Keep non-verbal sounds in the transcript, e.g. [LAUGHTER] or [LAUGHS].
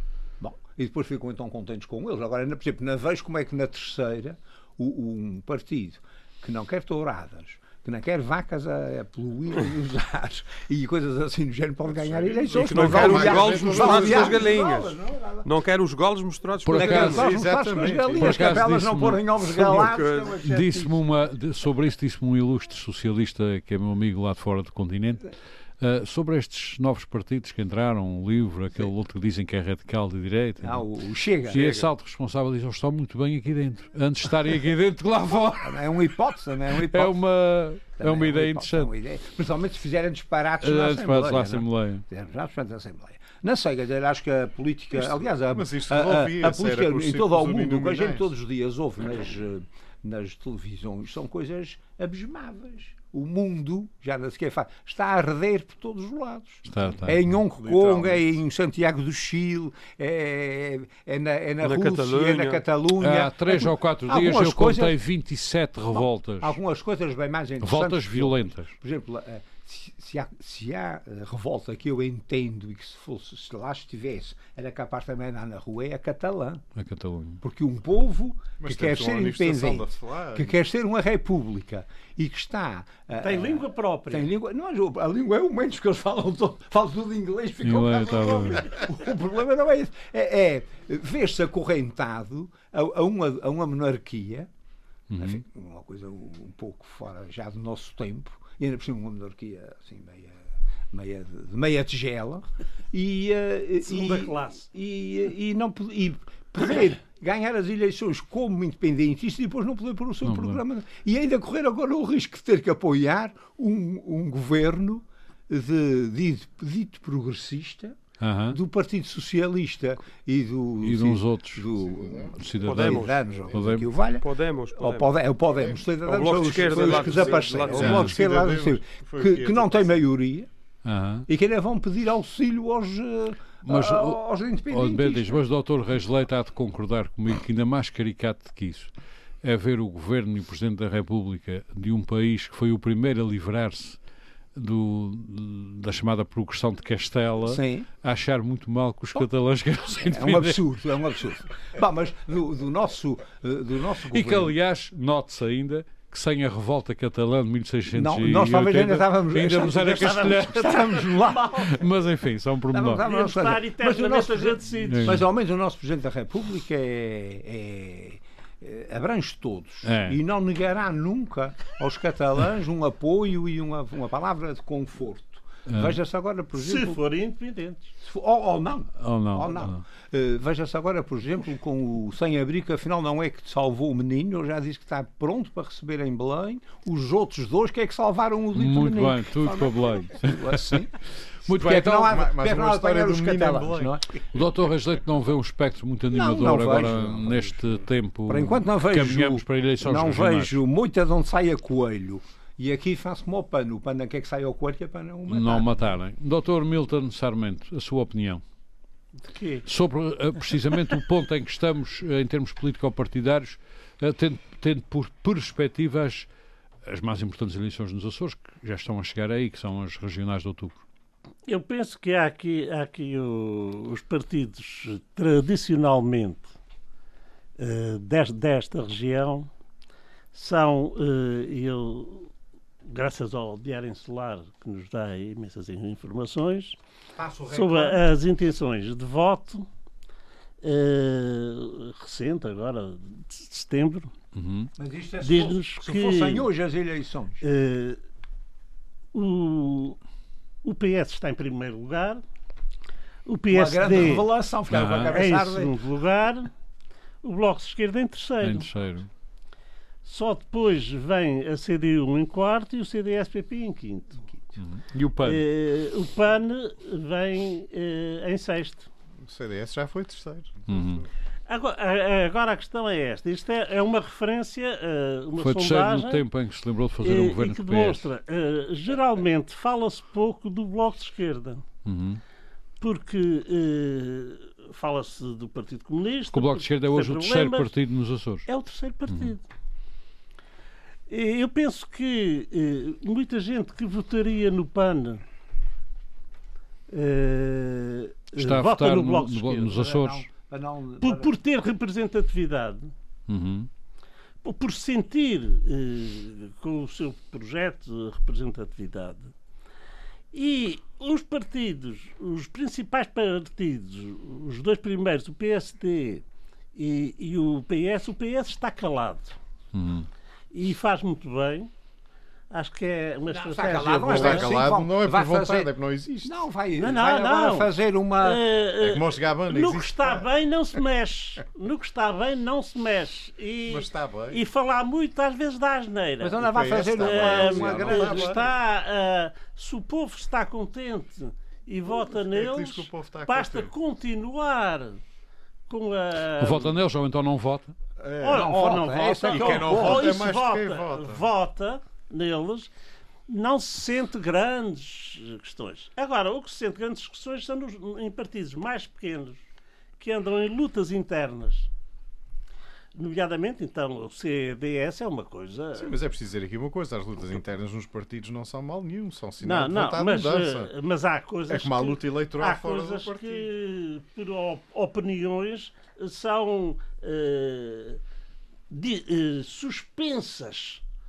Bom, e depois ficam então contentes com eles. Agora, na- por exemplo, na vejo como é que na terceira o- um partido que não quer touradas, que não quer vacas a, a poluir os ares e coisas assim do género pode ganhar eleições. que não mas vale quer os olhar- galos nos vale lados das olhar- galinhas. Não, não, nada. Não quero os golos mostrados Por por Naquela acaso, acaso. sala não faz com as exatamente. Por galinhas, que acaso elas não disse-me- porem ovos galados. que coisa. é uma chatice. Disse-me uma, de- sobre isso disse-me um ilustre socialista que é meu amigo lá de fora do continente, ah, sobre estes novos partidos que entraram, o Livre, aquele outro que dizem que é radical de direita. Ah, o o Chega. e esse alto responsável diz, eles estão muito bem aqui dentro, antes de estarem aqui dentro que lá [LAUGHS] fora. É uma hipótese, não é uma É hipótese. uma, é Também uma ideia hipótese, é uma interessante. ideia. Principalmente se fizerem disparates na Antes para a Assembleia, não é? Assembleia. Fizemos já portanto, a Assembleia. Não sei, quer dizer, acho que a política. aliás, a, mas isto a- a- resolvia-se, a era política com os em todo o círculos mundo, o que a gente uninominais. todos os dias ouve nas, eh, nas televisões, são coisas abismáveis. O mundo, já não sequer faz, está a arder por todos os lados. Está, está. É em Hong Kong, é em Santiago do Chile, é, é na, é na Na Rússia, é na Catalunha. Catalunha. Há três ou quatro dias Algumas eu coisas- contei 27 revoltas. Algumas coisas bem mais interessantes. Revoltas violentas. Por exemplo, eh, se, se há, se há, eh, revolta que eu entendo e que se fosse, se lá estivesse, era capaz também de andar na rua, é a catalã. Na Catalunha. Porque um povo Mas que quer temos uma ser manifestação independente, da FLA. que quer ser uma república e que está. eh, Tem língua própria. Tem língua. Não, a língua é o menos que eles falam todo, falam tudo inglês, ficam Inglês, cá tá malucos. O problema não é esse. É, é ver-se acorrentado a, a uma, a uma monarquia, enfim, uma coisa um, um pouco fora já do nosso tempo, e ainda por cima uma monarquia assim meia. Meia, de de meia tigela e, eh, e- Segunda classe. e, e não pod- e poder ganhar as eleições como independentista e depois não poder pôr o seu Não, não. programa. E ainda correr agora o risco de ter que apoiar um, um governo de, dito- dito progressista. Aham. Do Partido Socialista e, do, E de uns outros. Do, Cidadãos. Podemos, ou Podemos. que o valha. Podemos, Ou podemos. pode, é o Podemos, cidadãos, É o Bloco são os, de Esquerda, são os lá que do centro, desapareceram. lá do É o centro. Bloco de Esquerda, lá do Cidadãos, centro, foi o que, que que não tem maioria Aham. e que ainda vão pedir auxílio aos, eh, Mas a- o- aos Ó, Beto, diz, independentistas. mas o doutor Reis Leite há de concordar comigo que ainda mais caricato que isso é ver o governo e o presidente da República de um país que foi o primeiro a livrar-se do- da chamada progressão de Castela Sim. a achar muito mal que os catalãs queiram se É um independer. absurdo, é um absurdo. Bom, mas do, do nosso, eh, do nosso e que, governo. aliás, note-se ainda que sem a revolta catalã de 1600 Não, nós talvez ainda estávamos. ainda nos era estávamos, castelhano. [LAUGHS] estávamos lá. [LAUGHS] Mas enfim, só um Estávamos pormenor. lá, Podemos mas- estar mas o eternamente nosso- É. agradecidos. Mas ao menos o nosso Presidente da República é, é- é- abrange todos É. e não negará nunca aos catalãs um apoio e uma, uma palavra de conforto. É. Veja-se agora, por Se exemplo, forem independentes. se for- ou, ou não, Ou não, ou ou não. não. Eh, Veja-se agora, por exemplo, com o sem-abrigo, afinal não é que salvou o menino, ele já disse que está pronto para receber em Belém os outros dois que é que salvaram o dito Muito menino. bem, tudo para Belém. Assim, [LAUGHS] Muito porque bem, é que não então há, mais- mais porque é que uma não há de história apanhar do os menino em catalãs, Belém. não é? o Dr. Rasleito não vê um espectro muito animador não vejo, agora não vejo. neste tempo. Por enquanto não vejo. Caminhamos para eleições Não regionais. vejo muito de onde sai a coelho. E aqui faço-me ao pano. O pano é que é que sai ao coelho e a pano é o matar. Não matarem. Dr. Milton Sarmento, a sua opinião De quê? sobre eh, precisamente o ponto em que estamos eh, em termos político-partidários, eh, tendo, tendo por perspectivas as mais importantes eleições nos Açores, que já estão a chegar aí, que são as regionais de outubro. Eu penso que há aqui, há aqui o- os partidos tradicionalmente eh, des- desta região são, eh, eu, graças ao Diário Insular, que nos dá imensas informações, sobre as intenções de voto eh, recente, agora, de setembro, Mas isto é se, diz-nos fosse, se que- fossem hoje as eleições. eh, o, o PS está em primeiro lugar, o Uma grande PSD é revelação. Ficava com a Ah. cabeça em a arder. segundo lugar, o Bloco de Esquerda em terceiro. Em terceiro. Só depois vem a CDU em quarto e o CDS-PP em quinto. E o PAN? Eh, o PAN vem eh, em sexto. O CDS já foi terceiro. Uhum. Agora, a- a- agora a questão é esta. Isto é, é uma referência, eh, uma Foi terceiro sondagem... no tempo em que se lembrou de fazer eh, um e governo que de PS. demonstra, eh, geralmente fala-se pouco do Bloco de Esquerda. Uhum. porque eh, fala-se do Partido Comunista. Porque o Bloco de porque Esquerda é hoje tem o terceiro problemas. partido nos Açores. É o terceiro Uhum. partido. Eh, Eu penso que eh, muita gente que votaria no PAN eh, Está eh, a vota votar no no- Bloco de no Bloco- Esquerda. nos Para não- é? Açores. para não- Por, para- por ter representatividade, Uhum. por, por sentir eh, com o seu projeto a representatividade. E os partidos, os principais partidos, os dois primeiros, o PSD e, e o PS, o PS está calado. Uhum. E faz muito bem. Acho que é uma Não, está estratégia. calado, Não boa. Mas está assim calado, vão- não é por vai vontade, fazer- é porque não existe. Não, vai, Não, não, vai agora não. fazer uma... É Eh, como eh, não chega à no banda. que existe, está pá. bem não se mexe. No que está bem não se mexe. E, Mas está bem. e falar muito às vezes dá asneira. Mas ela vai PS fazer está uma, é bem, uma não grande... bem. um está, ah, se o povo está contente e vota quem é que neles, diz que o povo está basta contente? continuar com a. Vota neles ou então não vota? É. ou, ou não não vota, vota, é isso é que é o ou, bom. ou Vota é isso mais vota, de quem vota. vota neles, não se sente grandes questões. Agora, o que se sente grandes questões são nos, em partidos mais pequenos que andam em lutas internas. Nomeadamente, então, o CDS é uma coisa. Sim, mas é preciso dizer aqui uma coisa: as lutas internas nos partidos não são mal nenhum, são sinal Não, de não, vontade mas, de é? mudança. eh, mas há coisas. É como a que- luta eleitoral Há fora do coisas partido. que, por op- opiniões, são eh, di- eh, suspensas